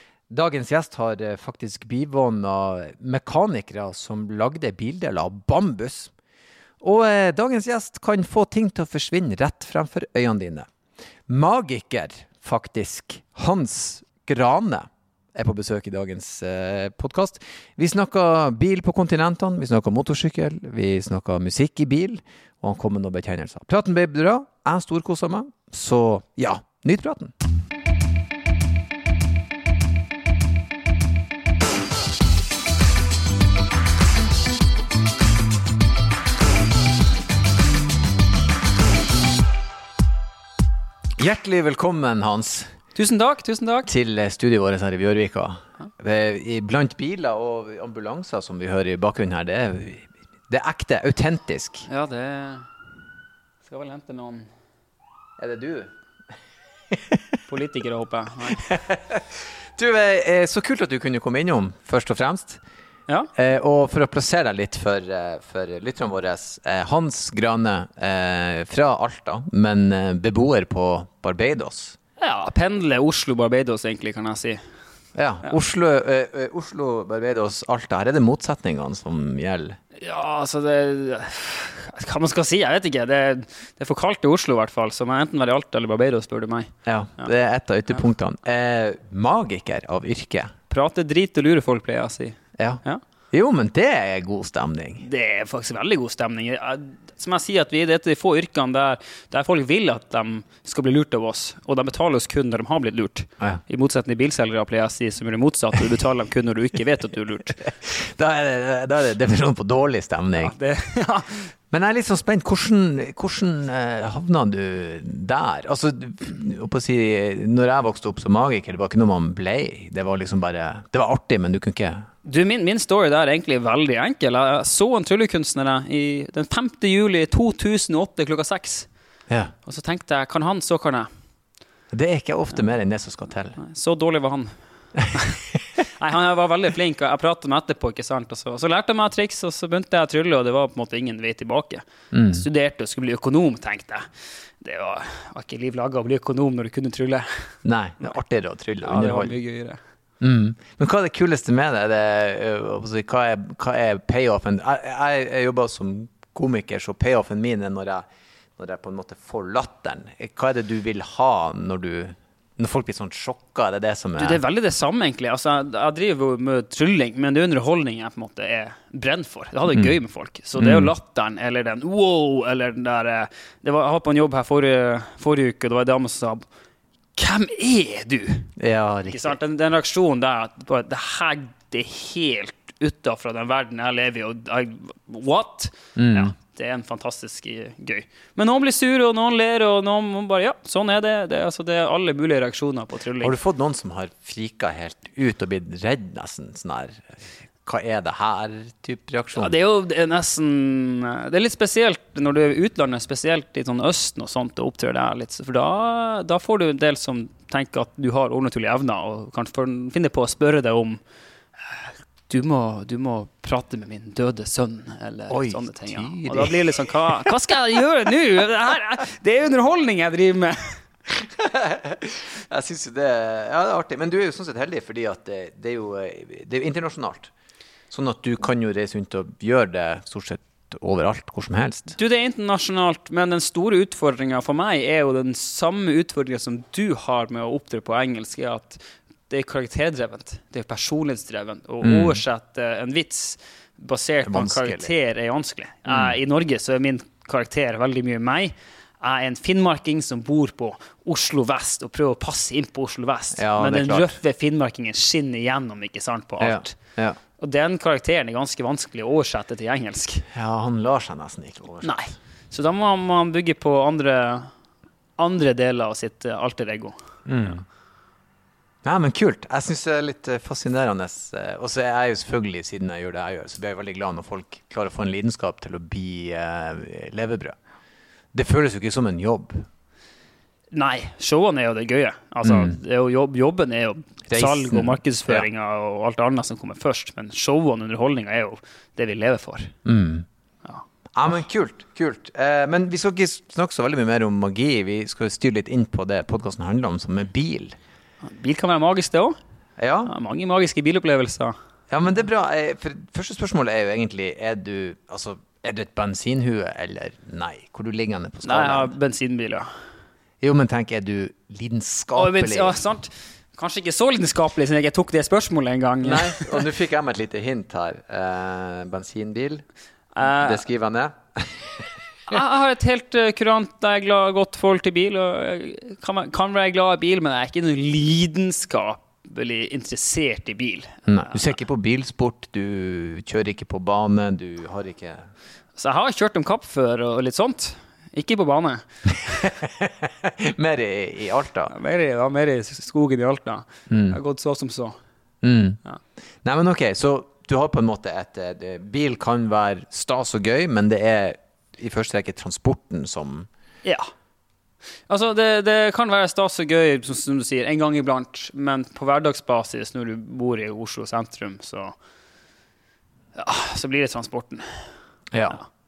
Dagens gjest har eh, faktisk bivåna mekanikere som lagde bildeler av bambus. Og eh, dagens gjest kan få ting til å forsvinne rett fremfor øynene dine. Magiker, faktisk. Hans Grane er på besøk i dagens eh, podkast. Vi snakker bil på kontinentene, vi snakker motorsykkel, vi snakker musikk i bil, og han kom med noen bekjennelser. Praten ble bra, jeg storkosa meg, så ja, nyt praten. Hjertelig velkommen, Hans, Tusen takk, tusen takk. til studioet vårt her i Bjørvika. Eh, Blant biler og ambulanser som vi hører i bakgrunnen her, det er, det er ekte, autentisk. Ja, det skal vel hente noen Er det du? politikere, håper jeg. Du, eh, Så kult at du kunne komme innom, først og fremst. Ja, Eh, og for å plassere deg litt for, eh, for lytterne våre. Eh, Hans Grane eh, fra Alta, men eh, beboer på Barbados. Ja pendle Oslo-Barbados, egentlig, kan jeg si. Ja, Oslo, eh, eh, Oslo, Barbados, Alta. Her er det motsetningene som gjelder. Ja, altså det Hva man skal si, jeg vet ikke. Det, det er for kaldt i Oslo, i hvert fall. Så må jeg enten være i Alta eller Barbados, spør du meg. Ja, Det er et av ytterpunktene. Eh, magiker av yrke. Prate drit og lure folk, pleier jeg å si. Ja. Ja. Jo, men det er god stemning. Det er faktisk veldig god stemning. Som jeg sier, at vi er et av de få yrkene der, der folk vil at de skal bli lurt av oss, og de betaler oss kun når de har blitt lurt. Ja. I motsetning til bilselgere, pleier jeg å si, som gjør det motsatte. Du betaler dem kun når du ikke vet at du er lurt. Da er det, da er det definisjonen på dårlig stemning. Ja, det, ja. Men jeg er litt sånn spent. Hvordan, hvordan eh, havna du der? Altså, si, når jeg vokste opp som magiker, det var ikke noe man ble. Det var liksom bare Det var artig, men du kunne ikke Du, min, min story der er egentlig veldig enkel. Jeg så en tryllekunstner den 5. juli 2008 klokka seks. Ja. Og så tenkte jeg, kan han, så kan jeg. Det er ikke ofte mer enn det som skal til. Så dårlig var han. Nei, han var veldig flink, og jeg pratet med etterpå, ikke sant. Og så, så lærte jeg meg triks, og så begynte jeg å trylle, og det var på en måte ingen vei tilbake. Jeg studerte og skulle bli økonom, tenkte jeg. Det var, var ikke liv laga å bli økonom når du kunne trylle. Nei, det er artigere å trylle og Ja, det var mye gøyere. Mm. Men hva er det kuleste med det? det øh, hva, er, hva er payoffen? Jeg, jeg, jeg jobber som komiker, så payoffen min er når jeg, når jeg på en måte får latteren. Hva er det du vil ha når du når folk blir sånn sjokka? Er det det som er det er veldig det samme, egentlig. Altså, jeg, driver jo med trylling, men det er underholdning jeg på en måte er brent for. Jeg har det gøy med folk. Så det er jo latteren eller den wow eller den der eh, det var, Jeg var på en jobb her forrige, forrige uke, det var en dame som sa Hvem er du? Ja, riktig. Den, den reaksjonen der at bare, det her det er helt utafra den verden jeg lever i, og I, what? Ja, det er en fantastisk gøy. Men noen blir sure, og noen ler, og noen bare Ja, sånn er det. Det, altså, det er alle mulige reaksjoner på trylling. Har du fått noen som har frika helt ut og blitt redd, nesten? Sånn her Hva er det her? type reaksjon? Ja, det er jo det er nesten Det er litt spesielt når du er i utlandet, spesielt i sånn Østen og sånt, og opptrer der litt. For da, da får du en del som tenker at du har overnaturlige evner, og kan finne på å spørre deg om du må, du må prate med min døde sønn, eller Oi, sånne ting. Ja. Og da blir det sånn Hva, hva skal jeg gjøre nå? Det, her, det er underholdning jeg driver med. Jeg synes jo det, ja, det er artig. Men du er jo sånn sett heldig, fordi at det, det, er, jo, det er internasjonalt. Sånn at du kan jo reise rundt og gjøre det stort sett overalt, hvor som helst. Du, det er internasjonalt, men den store utfordringa for meg er jo den samme utfordringa som du har med å opptre på engelsk, er at det er karakterdrevent. Det er personlighetsdrevent. Å oversette en vits basert på en karakter er vanskelig. Jeg- I Norge så er min karakter veldig mye meg. Jeg er en finnmarking som bor på Oslo vest og prøver å passe inn på Oslo vest. Ja, men den røffe finnmarkingen skinner igjennom ikke sant, på alt. ja. Og den karakteren er ganske vanskelig å oversette til engelsk. ja, han lar seg nesten ikke oversette. Nei. Så da må man bygge på andre, andre deler av sitt eh, alter ego. Ja, men kult. Jeg syns det er litt eh, fascinerende. eh, Og så er jeg jo selvfølgelig, siden jeg gjør det jeg gjør, så blir jeg veldig glad når folk klarer å få en lidenskap til å bli eh, levebrød. Det føles jo ikke som en jobb. Nei, showene er jo det gøye. Altså, Mm. det er jo jobb, jobben er jo Reisen. salg og markedsføringa og alt annet som kommer først, men showene og underholdninga er jo det vi lever for. Mm. Ja. Ja, men kult. kult. Eh, men vi skal ikke snakke så veldig mye mer om magi. Vi skal styre litt inn på det podkasten handler om, som er bil. Bil kan være magisk, det òg. Ja, Ja, mange magiske bilopplevelser. ja men det er bra. For første spørsmålet er jo egentlig Er du Altså, er du et bensinhue eller nei? Hvor du ligger på på Nei, jeg har bensinbil, ja. Jo, men tenk, er du lidenskapelig? ja, sant. Kanskje ikke så lidenskapelig siden jeg tok det spørsmålet en gang. Nei, og nå fikk jeg meg et lite hint her. Eh, bensinbil. Eh, Det skriver jeg ned. Jeg har et helt uh, kurant jeg er glad, godt forhold til bil. Og kan, være- kan være glad i bil, men jeg er ikke noe lidenskapelig interessert i bil. Nei, du ser ikke på bilsport, du kjører ikke på bane, du har ikke Så jeg har kjørt om kapp før og litt sånt. Ikke på bane. Mer i, i Alta. Mer i, ja, mer i skogen i Alta. Jeg har gått så som så. Mm. Ja. Nei, men ok, så du har på en måte et et det, Bil kan være stas og gøy, men det er i første rekke transporten som Ja. Altså, det, det kan være stas og gøy, som, du sier, en gang iblant, men på hverdagsbasis når du bor i Oslo sentrum, så ja, så blir det transporten. Ja.